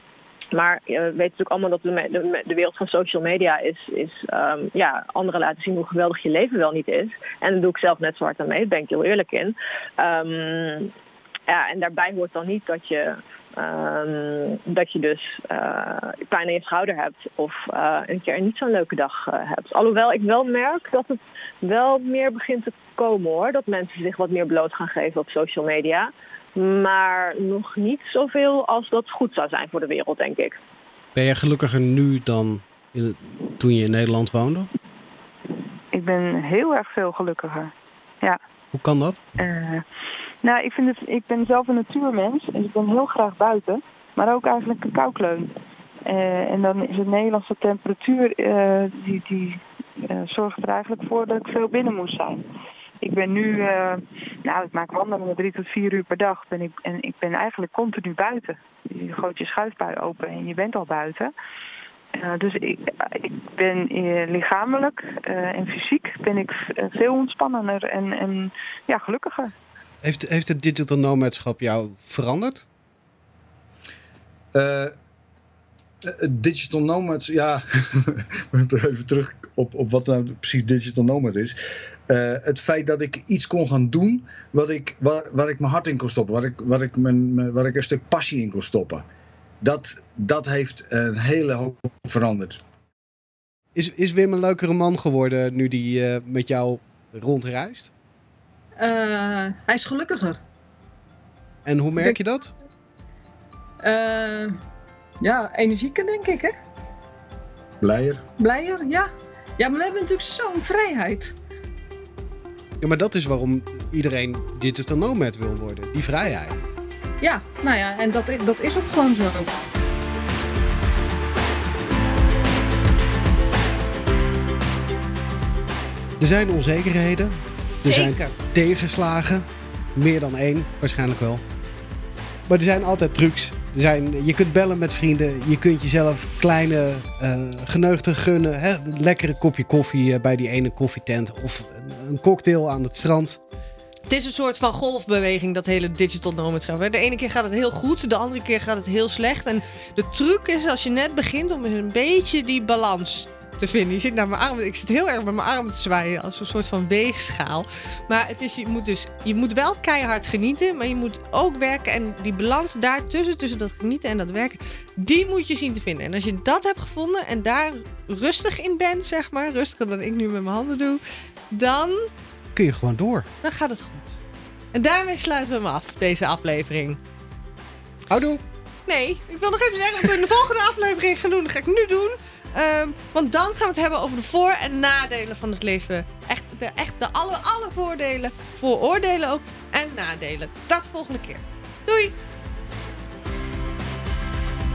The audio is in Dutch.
Maar je weet natuurlijk allemaal dat de, de, wereld van social media is, is ehm, ja, anderen laten zien hoe geweldig je leven wel niet is. En daar doe ik zelf net zo hard aan mee, daar ben ik heel eerlijk in. Ehm, ja, en daarbij hoort dan niet dat je, ehm, dat je dus eh, pijn in je schouder hebt of eh, een keer niet zo'n leuke dag eh, hebt. Alhoewel ik wel merk dat het wel meer begint te komen hoor. Dat mensen zich wat meer bloot gaan geven op social media. Maar nog niet zoveel als dat goed zou zijn voor de wereld, denk ik. Ben je gelukkiger nu dan in toen je in Nederland woonde? Ik ben heel erg veel gelukkiger. Hoe kan dat? Eh, nou, ik, vind het, ik ben zelf een natuurmens, dus ik ben heel graag buiten. Maar ook eigenlijk een koukleun. Eh, en dan is het Nederlandse temperatuur, eh, die, die eh, zorgt er eigenlijk voor dat ik veel binnen moest zijn. Ik ben nu, eh, nou ik maak wandelingen drie tot vier uur per dag. Ben ik, en ik ben eigenlijk continu buiten. Je gooit je schuifbui open en je bent al buiten. Eh, dus ik, ik ben eh, lichamelijk eh, en fysiek ben ik veel ontspannender en, en ja, gelukkiger. Heeft, heeft het digital nomadschap jou veranderd? Digital nomads, ja, even terug op, op wat nou precies digital nomad is. Eh, het feit dat ik iets kon gaan doen wat ik, waar, waar ik mijn hart in kon stoppen, waar ik, waar, ik mijn, mijn- waar ik een stuk passie in kon stoppen. Dat, dat heeft een hele hoop veranderd. Is, is Wim een leukere man geworden nu die eh, met jou rondreist? Eh, hij is gelukkiger. En hoe merk je dat? Eh, ja, energieker denk ik, hè? Blijer. Blijer, ja. Ja, maar we hebben natuurlijk zo'n vrijheid. Ja, maar dat is waarom iedereen digital nomad wil worden. Die vrijheid. Ja, nou ja, en dat, dat is ook gewoon zo. Er zijn onzekerheden. Er zijn tegenslagen. Meer dan één, waarschijnlijk wel. Maar er zijn altijd trucs. Zijn, je kunt bellen met vrienden. Je kunt jezelf kleine eh geneugten gunnen. Hè? Een lekkere kopje koffie eh, bij die ene koffietent. Of een, een cocktail aan het strand. Het is een soort van golfbeweging, dat hele digital nomadschap. De ene keer gaat het heel goed, de andere keer gaat het heel slecht. En de truc is als je net begint om een beetje die balans te vinden. Je zit naar mijn arm, ik zit heel erg met mijn arm te zwaaien als een soort van weegschaal. Maar het is, je, moet dus, je moet wel keihard genieten, maar je moet ook werken. En die balans daartussen, tussen dat genieten en dat werken, die moet je zien te vinden. En als je dat hebt gevonden en daar rustig in bent, zeg maar, rustiger dan ik nu met mijn handen doe, dan Kun je gewoon door. dan gaat het goed. En daarmee sluiten we hem af, deze aflevering. Houdoe! Nee, ik wil nog even zeggen wat we in de volgende aflevering gaan doen. Dat ga ik nu doen. Ehm, want dan gaan we het hebben over de voor- en nadelen van het leven. Echt de, echt de alle, alle voordelen, vooroordelen ook en nadelen. Dat volgende keer. Doei!